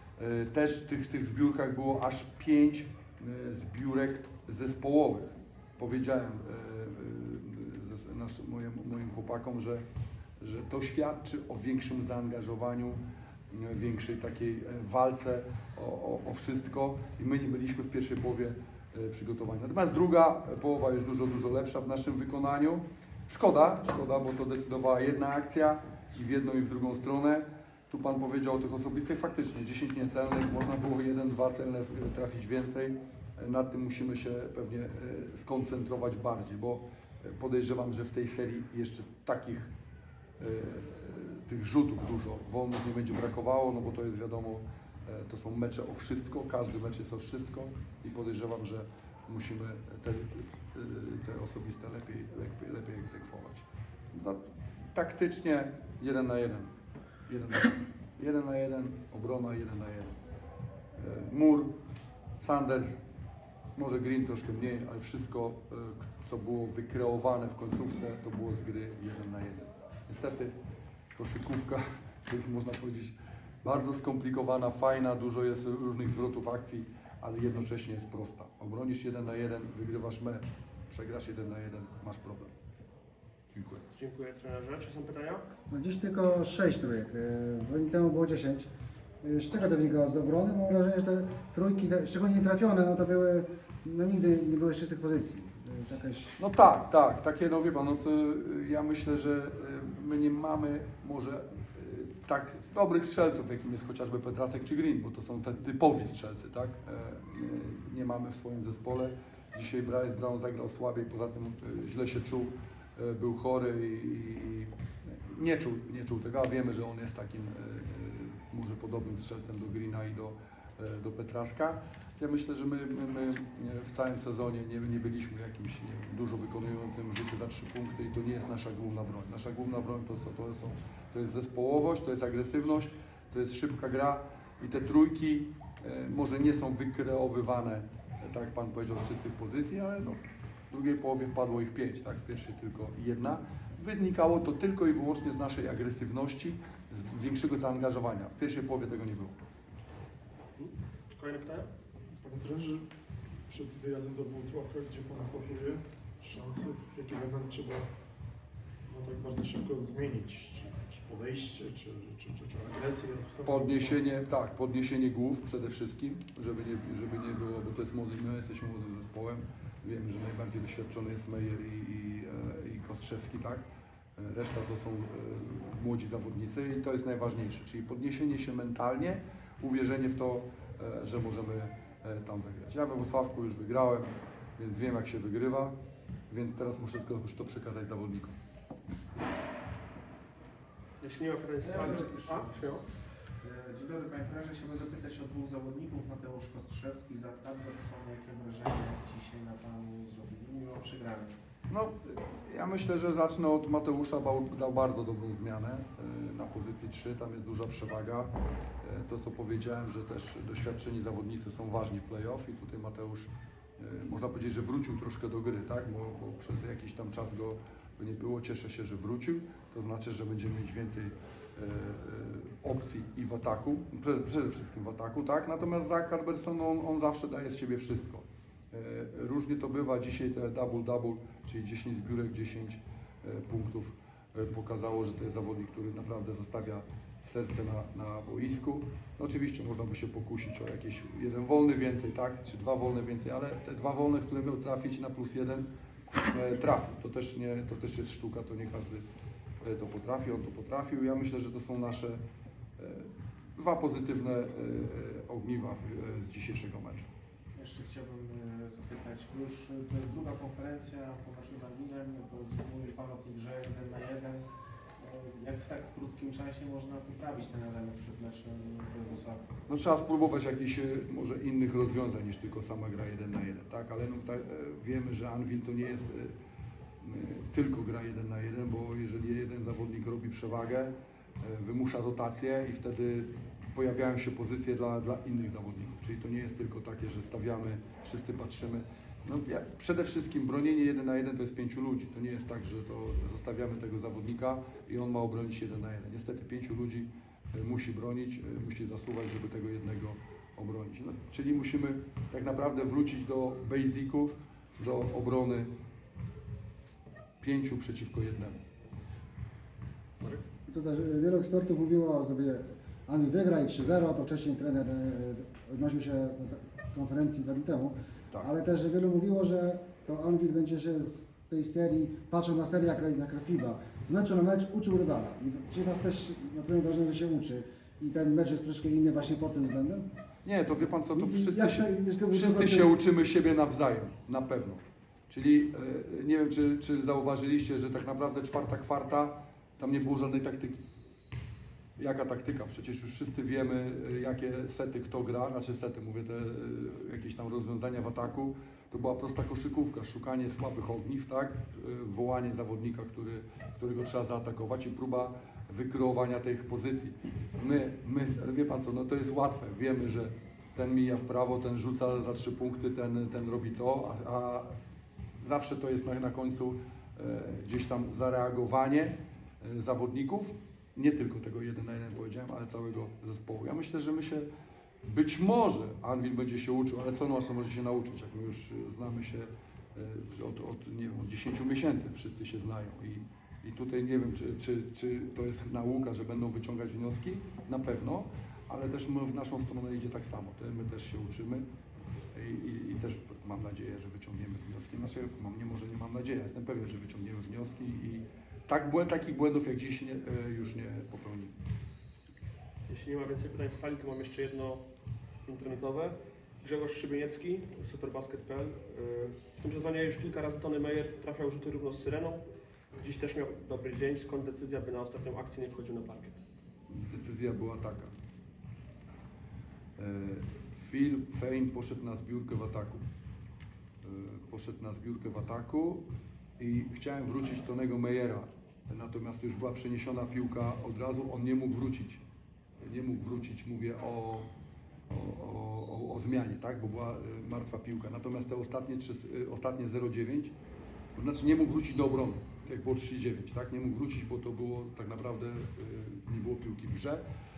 E, Też w tych, tych zbiórkach było aż pięć e, zbiórek zespołowych. Powiedziałem e, naszym, moim, moim chłopakom, że, że to świadczy o większym zaangażowaniu większej takiej e, walce o, o, o wszystko i my nie byliśmy w pierwszej połowie e, przygotowani. Natomiast druga połowa jest dużo, dużo lepsza w naszym wykonaniu. Szkoda, szkoda, bo to decydowała jedna akcja i w jedną i w drugą stronę. Tu Pan powiedział o tych osobistych, faktycznie 10 niecelnych, można było jeden, dwa celne trafić więcej. Nad tym musimy się pewnie e, skoncentrować bardziej, bo e, podejrzewam, że w tej serii jeszcze takich e, tych rzutów dużo wolnych nie będzie brakowało, no bo to jest wiadomo, e, to są mecze o wszystko, każdy mecz jest o wszystko i podejrzewam, że musimy te, e, te osobiste lepiej, lepiej, lepiej egzekwować. Taktycznie jeden na jeden. Jeden na jeden. Jeden na jeden, obrona jeden na jeden. E, Mur, Sanders, może Green troszkę mniej, ale wszystko, e, co było wykreowane w końcówce, to było z gry jeden na jeden. Niestety koszykówka jest, można powiedzieć, bardzo skomplikowana, fajna, dużo jest różnych zwrotów akcji, ale jednocześnie jest prosta. Obronisz jeden na jeden, wygrywasz mecz, przegrasz jeden na jeden, masz problem. Dziękuję. Dziękuję trenerze. Czy są pytania? No dziś tylko 6 trójek, e, dwa dni temu było 10. E, Z czego to wynikało? Z obrony? Mam wrażenie, że te trójki, szczególnie nie trafione, no to były, no nigdy nie były czystych pozycji. To jest jakaś... No tak, tak, takie no wie pan, no to, ja myślę, że y, my nie mamy może y, tak dobrych strzelców, jakim jest chociażby Petrasek czy Green, bo to są te typowi strzelcy, tak? E, y, Nie mamy w swoim zespole. Dzisiaj Bryce Brown zagrał słabiej, poza tym y, źle się czuł, był chory i, nie, czuł, nie czuł tego, a wiemy, że on jest takim może podobnym strzelcem do Greena i do, do Petraska. Ja myślę, że my, my, w całym sezonie nie, nie byliśmy jakimś nie dużo wykonującym rzuty za trzy punkty i to nie jest nasza główna broń. Nasza główna broń to, to, są, to jest zespołowość, to jest agresywność, to jest szybka gra i te trójki e, może nie są wykreowywane, e, tak jak Pan powiedział, z czystych pozycji, ale no, w drugiej połowie wpadło ich pięć, tak, w pierwszej tylko jedna. Wynikało to tylko i wyłącznie z naszej agresywności, z większego zaangażowania. W pierwszej połowie tego nie było. Kolejne pytania? Panie trenerze, przed wyjazdem do Włocławka, gdzie Pan wpatruje szansy, w jaki moment trzeba no, tak bardzo szybko zmienić, czy, czy podejście, czy, czy, czy, czy agresję Podniesienie, tak, podniesienie głów przede wszystkim, żeby nie, żeby nie było, bo to jest młody, my jesteśmy młodym zespołem. Wiemy, że najbardziej doświadczony jest Meyer i, i, e, i Kostrzewski, tak? Reszta to są e, młodzi zawodnicy i to jest najważniejsze, czyli podniesienie się mentalnie, uwierzenie w to, że możemy e, tam wygrać. Ja we Włocławku już wygrałem, więc wiem jak się wygrywa, więc teraz muszę tylko już to przekazać zawodnikom. Jeśli nie ma pytań z sali, a, śmiało. E, Dzień dobry Panie Trenerze, chciałbym zapytać o dwóch zawodników, Mateusz Kostrzewski, Zach Albertson. Jakie wrażenie dzisiaj na Panu zrobili mimo przegranej? No, ja myślę, że zacznę od Mateusza, dał bardzo dobrą zmianę y, na pozycji 3, tam jest duża przewaga. Y, To co powiedziałem, że też doświadczeni zawodnicy są ważni w playoff i tutaj Mateusz, y, można powiedzieć, że wrócił troszkę do gry, tak? Bo, bo przez jakiś tam czas go nie było. Cieszę się, że wrócił, to znaczy, że będziemy mieć więcej opcji i w ataku, przede, wszystkim w ataku, tak? Natomiast Zach Carberson, on, on zawsze daje z siebie wszystko. E, Różnie to bywa. Dzisiaj te double-double, czyli 10 zbiórek, 10 e, punktów e, pokazało, że to jest zawodnik, który naprawdę zostawia serce na, na boisku. No oczywiście można by się pokusić o jakiś jeden wolny więcej, tak, czy dwa wolne więcej, ale te dwa wolne, które miał trafić na plus jeden, trafił. To też, nie, to też jest sztuka, to nie każdy to potrafi, on to potrafił. Ja myślę, że to są nasze dwa pozytywne ogniwa z dzisiejszego meczu. Jeszcze chciałbym e, zapytać, już e, to jest druga konferencja po meczu z Anglinem, to mówił Pan o tej grze 1 na 1. E, Jak w tak krótkim czasie można poprawić ten element przed meczem Wrocławiu? No trzeba spróbować jakichś może innych rozwiązań niż tylko sama gra jeden na jeden, tak? Ale no, tak, wiemy, że Anvil to nie jest tylko gra jeden na jeden, bo jeżeli jeden zawodnik robi przewagę, wymusza rotację i wtedy pojawiają się pozycje dla, dla innych zawodników. Czyli to nie jest tylko takie, że stawiamy, wszyscy patrzymy. No, ja, przede wszystkim bronienie jeden na jeden to jest pięciu ludzi. To nie jest tak, że to zostawiamy tego zawodnika i on ma obronić jeden na jeden. Niestety pięciu ludzi e, musi bronić, e, musi zasuwać, żeby tego jednego obronić. No, czyli musimy tak naprawdę wrócić do basiców, do obrony pięciu przeciwko jednemu. To też wielu ekspertów mówiło o sobie Anwil wygra i 3-0, to wcześniej trener e, odnosił się do konferencji dwa dni temu, Tak. ale też wielu mówiło, że to Anwil będzie się z tej serii, patrząc na serię jak, jak FIBA, z meczu na mecz uczył rywala. I czy Was też na tyle wrażenie, że się uczy i ten mecz jest troszkę inny właśnie pod tym względem? Nie, to wie pan co, to I- i wszyscy jak się, to- jak to- wszyscy się uczymy siebie nawzajem, na pewno. Czyli e, nie wiem, czy, czy zauważyliście, że tak naprawdę czwarta kwarta, tam nie było żadnej taktyki. Jaka taktyka? Przecież już wszyscy wiemy, e, jakie sety kto gra, znaczy sety, mówię te e, jakieś tam rozwiązania w ataku. To była prosta koszykówka, szukanie słabych ogniw, tak? E, Wołanie zawodnika, który, którego trzeba zaatakować i próba wykreowania tych pozycji. My, my, wie pan co, no to jest łatwe. Wiemy, że ten mija w prawo, ten rzuca za trzy punkty, ten, ten robi to, a, a zawsze to jest na, na końcu e, gdzieś tam zareagowanie zawodników, nie tylko tego jeden na jeden powiedziałem, ale całego zespołu. Ja myślę, że my się, być może Anwil będzie się uczył, ale co nas może się nauczyć, jak my już e, znamy się e, od, od, nie wiem, od 10 miesięcy, wszyscy się znają i, i tutaj nie wiem, czy, czy, czy to jest nauka, że będą wyciągać wnioski, na pewno, ale też my w naszą stronę idzie tak samo, my też się uczymy i, i, i też mam nadzieję, że wyciągniemy wnioski. Znaczy, mam, nie może nie mam nadzieję, jestem pewien, że wyciągniemy wnioski i tak, błę- takich błędów jak dziś nie, e, już nie popełnimy. Jeśli nie ma więcej pytań z sali, to mam jeszcze jedno internetowe. Grzegorz Szybieniecki, superbasket.pl. Yy, W tym sezonie już kilka razy Tony Meyer trafiał rzuty równo z Syreną. Dziś też miał dobry dzień, skąd decyzja, by na ostatnią akcję nie wchodził na parkiet. Decyzja była taka. E, Phil Fein poszedł na zbiórkę w ataku. E, Poszedł na zbiórkę w ataku i chciałem wrócić Tonego Meyera. Natomiast już była przeniesiona piłka od razu, on nie mógł wrócić. Nie mógł wrócić, mówię o, o, o, o, zmianie, tak? Bo była e, martwa piłka. Natomiast te ostatnie, trzy, e, ostatnie 0,9 to znaczy nie mógł wrócić do obrony, tak jak było 3,9, tak? Nie mógł wrócić, bo to było tak naprawdę, y, nie było piłki w grze.